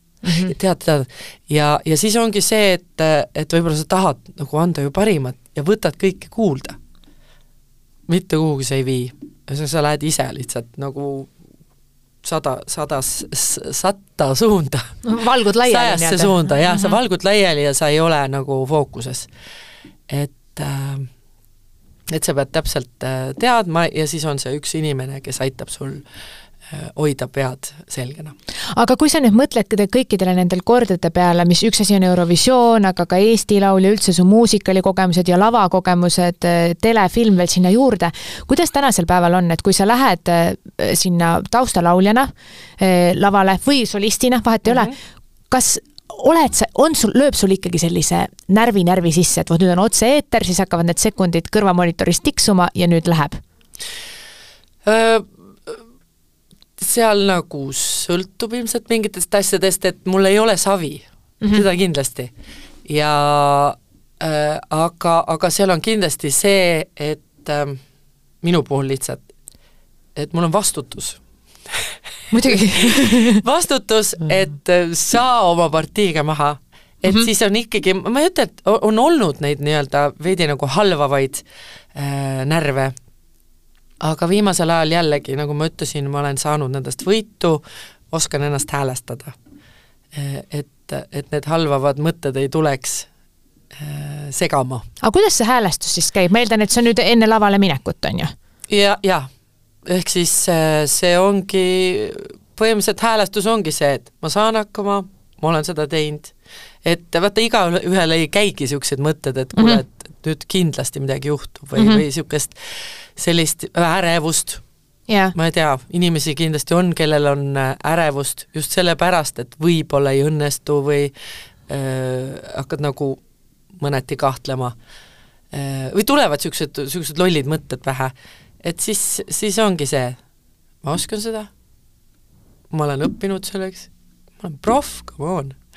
mm. -hmm. tead, tead, ja, ja siis ongi see, et, et võib-olla sa tahad nagu anda ju parimat ja võtad kõike kuulda. mitte kuhugi see ei vii. sa lähed ise lihtsalt nagu sada, sadas, satta suunda. valgud laiali. sajasse suunda, jah mm, -hmm. sa mhm. valgud laiali ja sa ei ole nagu fookuses. et äh, et sa pead täpselt äh, teadma ja siis on see üks inimene, kes aitab sul hoida pead selgena. aga kui sa nüüd mõtled kõikidele nendel kordade peale, mis üks asi on Eurovisioon, aga ka Eesti Laul ja üldse su muusikalikogemused ja lavakogemused, telefilm veel sinna juurde, kuidas tänasel päeval on, et kui sa lähed äh, sinna taustalauljana lavale või solistina, vahet ei mm -hmm. ole, mhm. kas oled sa, on sul, lööb sul ikkagi sellise närvi närvi sisse, et vot nüüd on otse-eeter, siis hakkavad need sekundid kõrvamonitoris tiksuma ja nüüd läheb? Seal nagu sõltub ilmselt mingitest asjadest, et mul ei ole savi mm, -hmm. seda kindlasti. ja äh, aga, aga seal on kindlasti see, et äh, minu puhul lihtsalt, et mul on vastutus muidugi vastutus, et äh, saa oma partiiga maha et mm -hmm. siis on ikkagi, ma ei ütle, et on olnud neid nii-öelda veidi nagu halvavaid äh, närve aga viimasel ajal jällegi, nagu ma ütlesin, ma olen saanud nendest võitu, oskan ennast häälestada. Et, et need halvavad mõtted ei tuleks äh, segama. aga kuidas see häälestus siis käib, ma eeldan, et see on nüüd enne lavale minekut, on ju? ja, ja ehk siis äh, see ongi, põhimõtteliselt häälestus ongi see, et ma saan hakkama, ma olen seda teinud, et vaata, igaühel ei käigi niisugused mõtted, et kuule mm, -hmm. et nüüd kindlasti midagi juhtub või mm, -hmm. või niisugust sellist ärevust yeah.. ma ei tea, inimesi kindlasti on, kellel on äh, ärevust just sellepärast, et võib-olla ei õnnestu või äh, hakkad nagu mõneti kahtlema äh,. või tulevad niisugused, niisugused lollid mõtted pähe. et siis, siis ongi see, ma oskan seda, ma olen õppinud selleks, ma olen proff, come on.